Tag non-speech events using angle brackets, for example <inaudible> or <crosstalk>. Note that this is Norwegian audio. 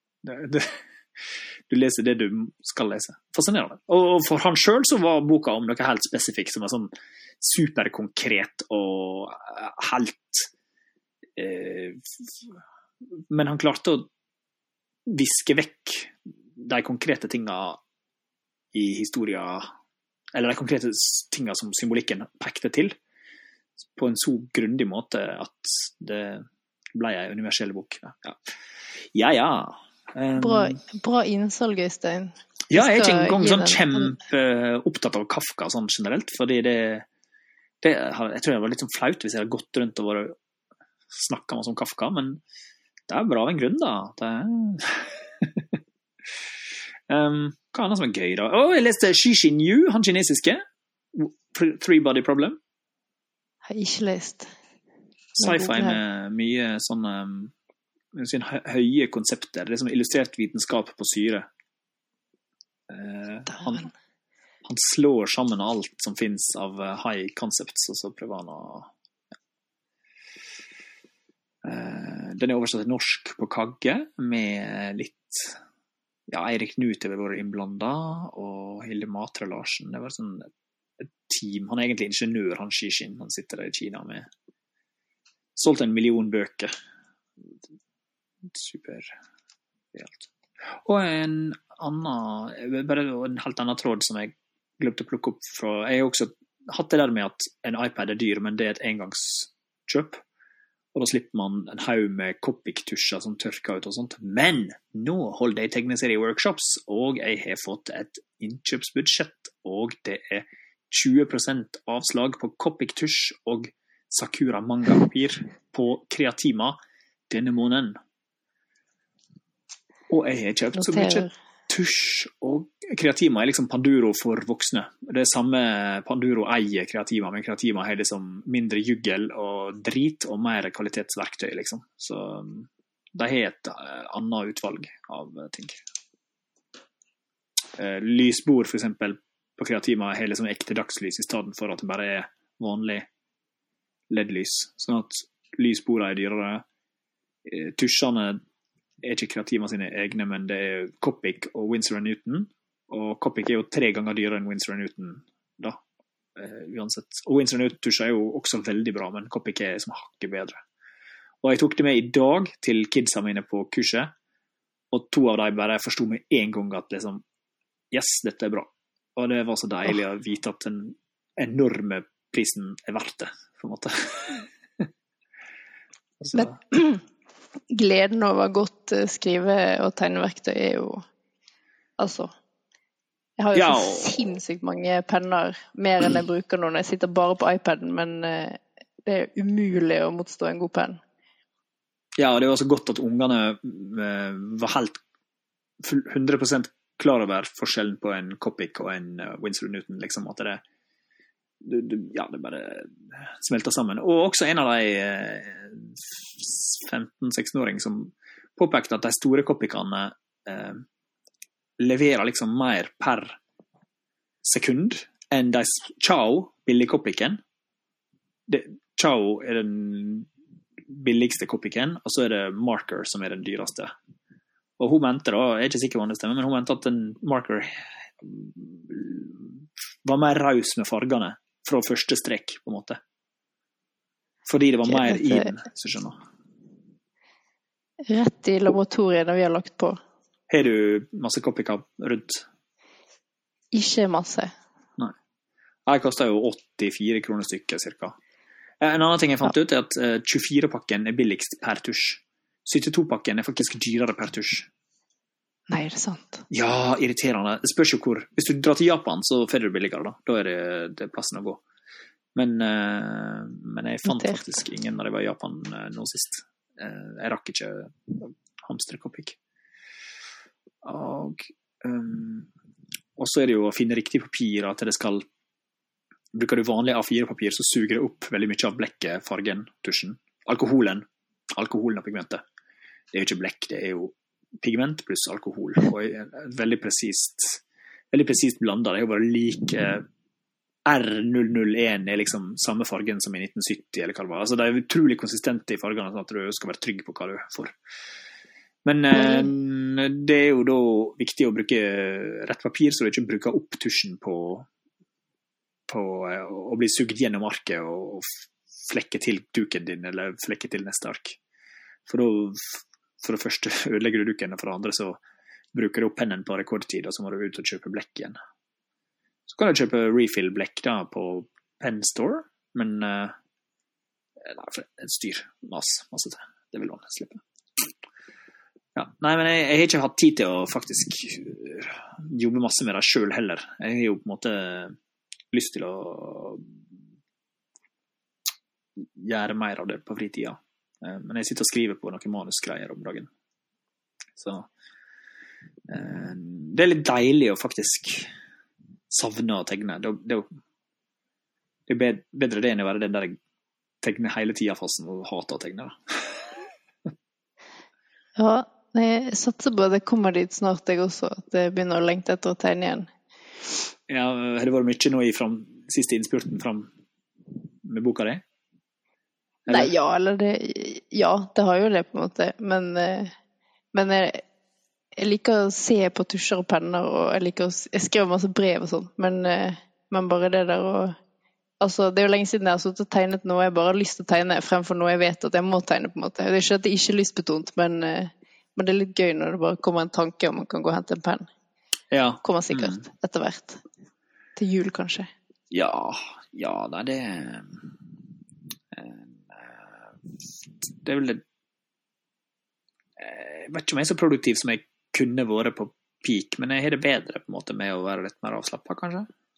det, det, Du leser det du skal lese. Fascinerende. Og for han sjøl så var boka om noe helt spesifikt, som er sånn superkonkret og helt eh, men han klarte å viske vekk de konkrete tinga i historia Eller de konkrete tinga som symbolikken pekte til, på en så grundig måte at det ble ei universell bok. Ja ja. ja. Bra, bra innsalg, Øystein. ja, jeg er ikke engang sånn kjempeopptatt av Kafka sånn generelt, fordi det, det Jeg tror det var litt sånn flaut hvis jeg hadde gått rundt og snakka masse om Kafka, men det er bra av en grunn, da. Det <laughs> um, hva annet som er gøy, da? Å, jeg leste Shishin Yu, han kinesiske. Three Body Problem. Har ikke lest. Sci-fi med mye sånn um, jeg vil si, hø- høye konsepter. Det er som illustrert vitenskap på syre. Eh, han, han slår sammen alt som fins av eh, high concepts, og så prøver han å ja. Eh, Den er oversatt til norsk på Kagge, med litt Ja, Eirik Knut har vært innblanda, og Hilde Matre Larsen. Det var sånn et team. Han er egentlig ingeniør, han Shishin. Han sitter der i Kina med Solgt en million bøker. Super. realt. Og en annen Bare en helt annen tråd som jeg glemte å plukke opp fra Jeg har også hatt det der med at en iPad er dyr, men det er et engangskjøp. Og da slipper man en haug med Copic-tusjer som tørker ut og sånt. Men nå holder jeg tegneserieworkshops, og jeg har fått et innkjøpsbudsjett, og det er 20% avslag på Copic-tusj og Sakura mangapapir på Kreatima denne måneden. Og jeg har kjøpt så mye tusj og Kreatima er liksom Panduro for voksne. Det er samme Panduro eier Kreatima, men Kreatima har liksom mindre juggel og drit og mer kvalitetsverktøy, liksom. Så um, de har et eh, annet utvalg av ting. Eh, lysbord, for eksempel, på Kreatima har liksom ekte dagslys i stedet for at det bare er vanlig LED-lys. Sånn at lysbordene er dyrere. Eh, Tusjene er ikke kreativene sine egne, men det er Copic og Winsor Newton. Og Copic er jo tre ganger dyrere enn Winsor Newton, da. Uh, uansett. Og Winsor Newton-tusjer er jo også veldig bra, men Copic er som hakket bedre. Og jeg tok det med i dag til kidsa mine på kurset, og to av dem bare forsto med en gang at liksom Yes, dette er bra. Og det var så deilig å vite at den enorme prisen er verdt det, på en måte. <laughs> Altså, <clears throat> gleden over godt eh, skrive- og tegneverktøy er jo Altså. Jeg har jo Ja, så sinnssykt mange penner, mer enn jeg bruker nå når jeg sitter bare på iPaden, men eh, det er umulig å motstå en god penn. Ja, og det var så godt at ungene eh, var helt 100% klar over forskjellen på en Copic og en Winsor Newton. liksom, at det, du, du, ja, det bare smelter sammen. Og også en av de eh, 15-16-åring som påpekte at de store copycanene eh, leverer liksom mer per sekund enn de Chao, billig-Copicen. Chao er den billigste Copicen, og så er det Marker som er den dyreste. Og hun mente da, jeg er ikke sikker på om det stemmer, men hun mente at en Marker var mer raus med fargene fra første strekk, på en måte. Fordi det var mer i den, hvis du skjønner. Rett i laboratoriet når vi har lagt på. Har du masse Copica rundt? Ikke masse. Nei. Jeg koster jo 84 kroner stykket, cirka. Eh, En annen ting jeg fant ut, er at eh, 24-pakken er billigst per tusj. 72-pakken er faktisk dyrere per tusj. Nei, er det sant? Ja, irriterende. Det spørs jo hvor. Hvis du drar til Japan, så får du det billigere, da. Da er det, det er plassen å gå. Men, eh, men jeg fant Notert. faktisk ingen når jeg var i Japan eh, nå sist. Eh, jeg rakk ikke hamstre Copic. Og, um, så er det jo å finne riktig papir, at det skal Bruker du vanlig A4-papir, så suger det opp veldig mye av blekket, fargen, tusjen. Alkoholen. Alkoholen og pigmentet. Det er jo ikke blekk, det er jo pigment pluss alkohol. Og veldig presist veldig presist blanda. Det er jo bare lik eh, R001 er liksom samme fargen som i 1970, eller hva det var. Altså, de er utrolig konsistente i fargene, sånn at du skal være trygg på hva du får. Men eh, det er jo da viktig å bruke rett papir, så du ikke bruker opp tusjen på, på eh, å bli sugd gjennom arket og, og flekke til duken din, eller flekke til neste ark. For da for det første <laughs> ødelegger du dukken, og for det andre så bruker du opp pennen på rekordtid, og så må du ut og kjøpe blekk igjen. Så kan du kjøpe refill-blekk da på Penn Store, men uh, Nei, for et styr. Mas, masse til. Det vil man slippe. Ja. Nei, men jeg, jeg, har ikke hatt tid til å faktisk øh, jobbe masse med det sjøl heller. Jeg har jo på en måte lyst til å gjøre mer av det på fritida. Eh, men jeg sitter og skriver på noen manusgreier om dagen. Så eh, det er litt deilig å faktisk savne å tegne. Det, det, det er bedre det enn å være den der jeg tegner hele tida-fasen og hater å tegne. <laughs> ja, jeg satser på at jeg kommer dit snart, jeg også. At jeg begynner å lengte etter å tegne igjen. Ja, Har det vært mye nå i fram, siste innspurten fram med boka di? Eller? Nei, ja, eller det Ja, det har jo det, på en måte. Men, eh, men jeg, jeg, liker å se på tusjer og penner, og jeg liker å Jeg skriver masse brev og sånn, men, eh, men, bare det der å Altså, det er jo lenge siden jeg har sittet og tegnet noe jeg bare har lyst til å tegne, fremfor noe jeg vet at jeg må tegne, på en måte. Det er ikke at det ikke er lystbetont, men, eh, men det er litt gøy når det bare kommer en tanke og man kan gå og hente en penn. Ja. Kommer sikkert mm. etter hvert. Til jul, kanskje. Ja. Ja, nei, det det er vel det Jeg vet ikke om jeg er så produktiv som jeg kunne vært på peak, men jeg har det bedre på en måte med å være litt mer avslappa, kanskje.